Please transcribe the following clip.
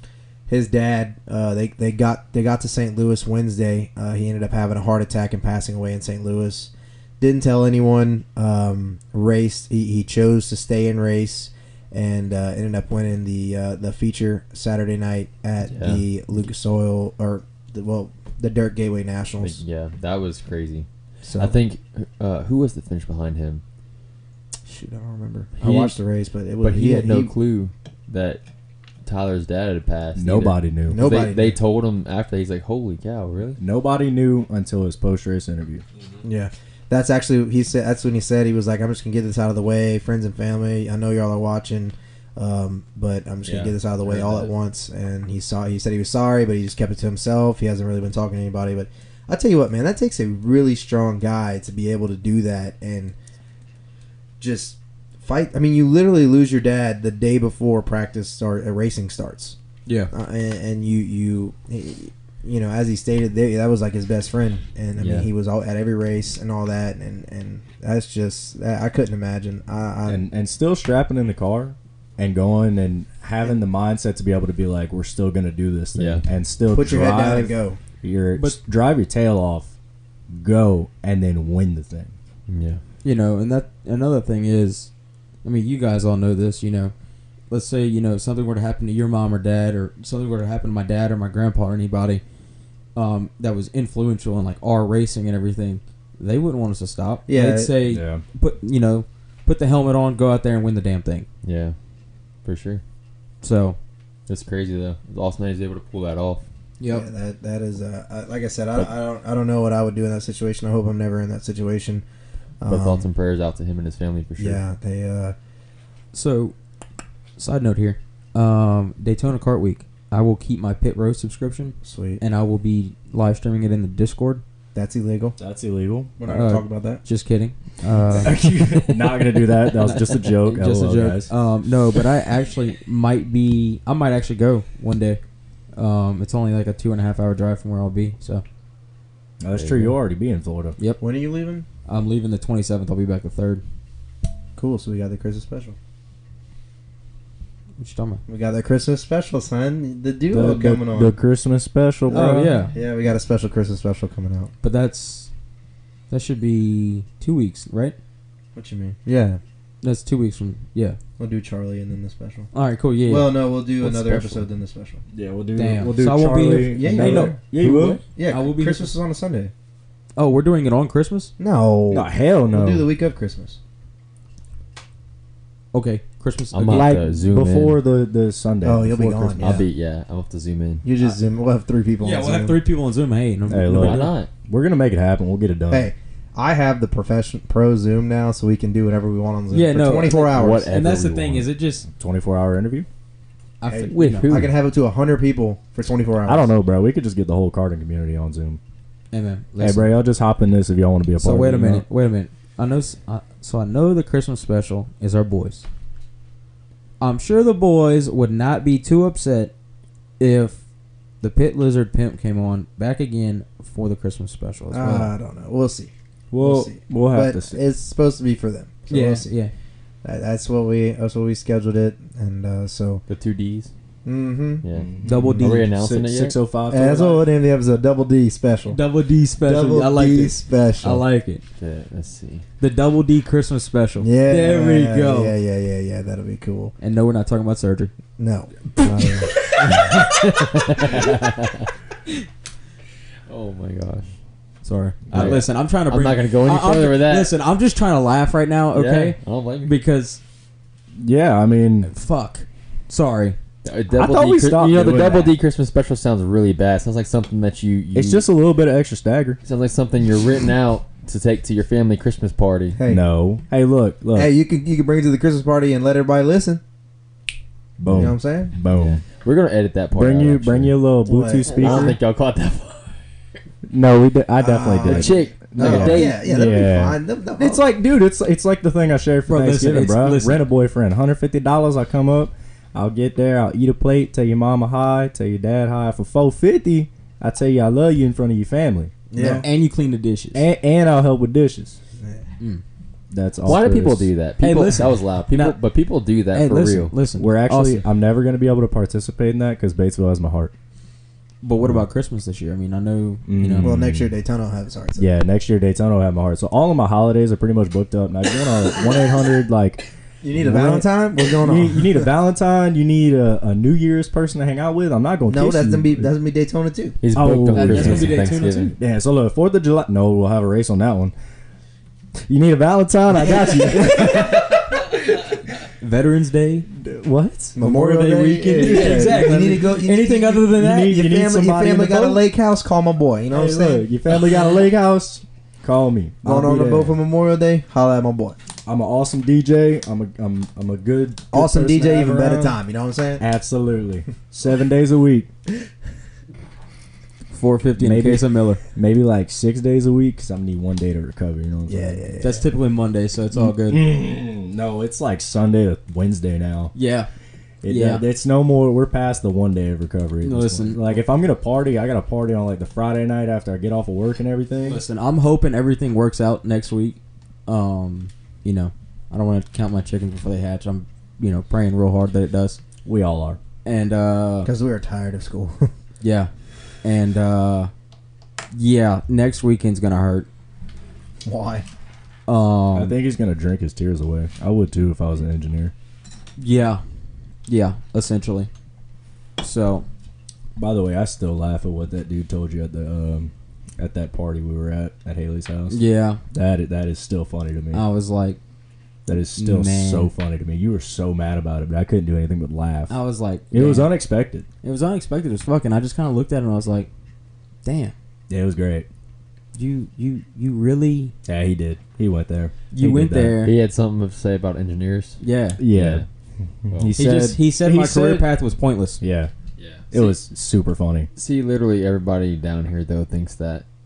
his dad. Uh, they they got they got to St. Louis Wednesday. Uh, he ended up having a heart attack and passing away in St. Louis. Didn't tell anyone. Um, raced. He, he chose to stay in race. And uh, ended up winning the uh, the feature Saturday night at Yeah. the Lucas Oil or the, well, the Dirt Gateway Like, Nationals. yeah, that was crazy. So I think uh, who was the finish behind him? shoot, I don't remember. I He- watched the race, but it was But he had no he- clue that Tyler's dad had passed. either. Nobody knew. Nope. Nobody They, they knew. told him after. He's like, "Holy cow, really?" Nobody knew until his post race interview. Yeah, that's actually he said. That's when he said he was like, "I'm just gonna get this out of the way, friends and family. I know y'all are watching, um, but I'm just gonna Yeah, get this out of the way heard all at that. once." And he saw. He said he was sorry, but he just kept it to himself. He hasn't really been talking to anybody. But I tell you what, man, that takes a really strong guy to be able to do that and just fight. I mean, you literally lose your dad the day before practice start uh, racing starts. Yeah. uh, and, and you you you know as he stated they, that was like his best friend and i Yeah. mean he was all at every race and all that and and that's just that i couldn't imagine i, I And and still strapping in the car and going and having the mindset to be able to be like, we're still gonna do this thing Yeah. and still put your drive head down and go your But- drive your tail off, go and then win the thing. Yeah. you know and that another thing is i mean you guys all know this you know let's say you know something were to happen to your mom or dad or something were to happen to my dad or my grandpa or anybody um, that was influential in like our racing and everything they wouldn't want us to stop Yeah, they'd say Yeah. put you know put the helmet on go out there and win the damn thing Yeah. For sure. so It's crazy though. Austin Hayes able to pull that off. yeah that that is uh I, like i said I, I don't i don't know what i would do in that situation i hope i'm never in that situation But thoughts and prayers out to him and his family for sure. Um, yeah they uh so side note here um, daytona kart week i will keep my pit road subscription sweet and i will be live streaming it in the discord that's illegal That's illegal. we're not gonna Uh, talk about that just kidding uh, Not gonna do that. That was just a joke. Just LOL, a joke. guys. Um, no, but I actually might be. I might actually go one day. Um, it's only like a two and a half hour drive from where I'll be. So No, that's true. You'll already be in Florida. when are you leaving I'm leaving the 27th. I'll be back the third. cool so we got the christmas special What you talking about? we got the christmas special son the duo The, the- coming on the Christmas special, bro. Oh yeah, yeah we got a special christmas special coming out but that's that should be two weeks, right? what you mean yeah That's two weeks from yeah. We'll do Charlie and then the special. All right, cool. Yeah. yeah. Well, no, we'll do What's another special? episode then the special. Yeah, we'll do. Damn. We'll do So I Charlie. won't be here- Yeah, and you Tyler. will. Yeah, you Who will. will? Yeah, I will be- Christmas is on a Sunday. oh, we're doing it on Christmas. No, No, hell no. we'll do the week of Christmas. Okay, Christmas. I'm okay. out. like to zoom before the the Sunday. Oh, you'll be before gone, Christmas. I'll Yeah. be yeah, I'll have to zoom in. You just zoom. We'll have three people. yeah, on we'll have Zoom. three people on Zoom. Hey, no, Hey, no look. Why big deal. not? We're gonna make it happen. We'll get it done. Hey, I have the profession pro Zoom now, so we can do whatever we want on Zoom. Yeah, for no. 24 hours. Whatever And that's the we thing want. is, it just Twenty-four hour interview. I Hey, think, with you know, who? I can have it to 100 people for 24 hours. I don't know, bro. We could just get the whole carding community on Zoom. Hey man, Hey, listen. bro, y'all just hop in this if y'all want to be a part. So of wait it, a you know? minute. Wait a minute. I know. s- I- So I know the Christmas special is our boys. I'm sure the boys would not be too upset if the pit lizard pimp came on back again for the Christmas special as Uh, well. I don't know. We'll see. We'll We'll see. we'll have to but see. it's supposed to be for them. So yeah, we'll see. yeah. That, that's what we that's what we scheduled it, and uh, so. The two D's. Mm-hmm. Yeah. Double Are we D, announcing it yet? Six oh five. That's what we'll name the episode. Double D special. double D special. Double I like D it. I special. like it. Yeah, let's see. The double D Christmas special. Yeah. There we go. Yeah, yeah, yeah, yeah. That'll be cool. And no, we're not talking about surgery. No. Uh, Not at all. Oh my gosh. Sorry. Oh, Uh, yeah. Listen, I'm trying to I'm bring. not gonna go any I- I'm further ju- with that. Listen, I'm just trying to laugh right now. Okay. Yeah, I don't blame you. Because Yeah, I mean, fuck. Sorry. A double thought D we Chri- stopped You know, the doing double that. D Christmas special sounds really bad. Sounds like something that you. you it's just a little bit of extra stagger. sounds like something you're written out to take to your family Christmas party. Hey, No. Hey, look, look. hey, you can you can bring it to the Christmas party and let everybody listen. boom, You know what I'm saying? boom. We're gonna edit that part. Bring out, you, actually. bring you a little What? Bluetooth I I don't speaker. think y'all caught that. Far. no, we. Did, I definitely Uh, did. The chick. No, like, they- yeah, yeah, that'll yeah. be fine. No, no, Ah, It's like, dude, it's it's like the thing I shared for Bro, listen, Thanksgiving, it's- bro. listen. Rent a boyfriend, hundred fifty dollars. I come up, I'll get there, I'll eat a plate, tell your mama hi, tell your dad hi for four fifty. I tell you I love you in front of your family, Yeah. And you clean the dishes. and, and I'll help with dishes. Mm. That's all. Why do for people this. do that? Hey, People, listen. that was loud. People, Now- but people do that hey, for listen, real. listen. We're actually. Austin, I'm never going to be able to participate in that because Batesville has my heart. but what about Christmas this year? I mean, I know you Mm. know. Well, Well, next year Daytona will have sorry. So. Yeah, next year Daytona will have my heart. So all of my holidays are pretty much booked up. Now you're on a one eight hundred like You need a What? Valentine? What's going you, on? you need a Valentine. You need a, a New Year's person to hang out with. I'm not going to no, kiss that's you. gonna be that's gonna be Daytona too. He's Oh, booked on that's Christmas gonna be and Daytona Thanksgiving. yeah. So look, Fourth of July. No, we'll have a race on that one. You need a Valentine. I got you. Veterans Day, what? Memorial Day weekend. Yeah, exactly. You need to go. You Anything need, other than that? need- your you need family, your somebody in family the got a boat? lake house. Call my boy. You know what Hey, I'm look, saying? your family got a lake house. Call me. Going I'll on be the there. boat for Memorial Day. Holla at my boy. I'm an awesome DJ. I'm a I'm I'm a good, good Awesome person to DJ, have even better around. time. You know what I'm saying? Absolutely. Seven days a week, four fifty in a Maybe. case of Miller. maybe like six days a week, cause I need one day to recover. You know what I'm Yeah, saying? yeah, yeah. That's typically Monday, so it's all good. Mm, no, it's like Sunday to Wednesday now. Yeah, It, Yeah. it's no more. We're past the one day of recovery. at this Listen. point. like if I'm gonna party, I gotta party on like the Friday night after I get off of work and everything. listen, I'm hoping everything works out next week. Um, you know, I don't want to count my chickens before they hatch. I'm, you know, praying real hard that it does. We all are. And uh, Because we were tired of school. yeah, and uh, yeah, next weekend's gonna hurt. Why? Um, I think he's gonna drink his tears away. I would too if I was an engineer. yeah, yeah, essentially. So By the way, I still laugh at what that dude told you at the um, at that party we were at at Haley's house. yeah, That that is still funny to me. I was like. that is still man. so Oh, funny to me. You were so mad about it, but I couldn't do anything but laugh. I was like, it was damn. unexpected. it was unexpected as fuck, and I just kind of looked at him. and I was like, damn, Yeah, it was great. you you you really Yeah, he did. He went there. you He went did that. there, He had something to say about engineers. yeah. Yeah. Well, He He said- just he said he my career said- path was pointless. Yeah. yeah. It was super funny. See, literally everybody down here though thinks that.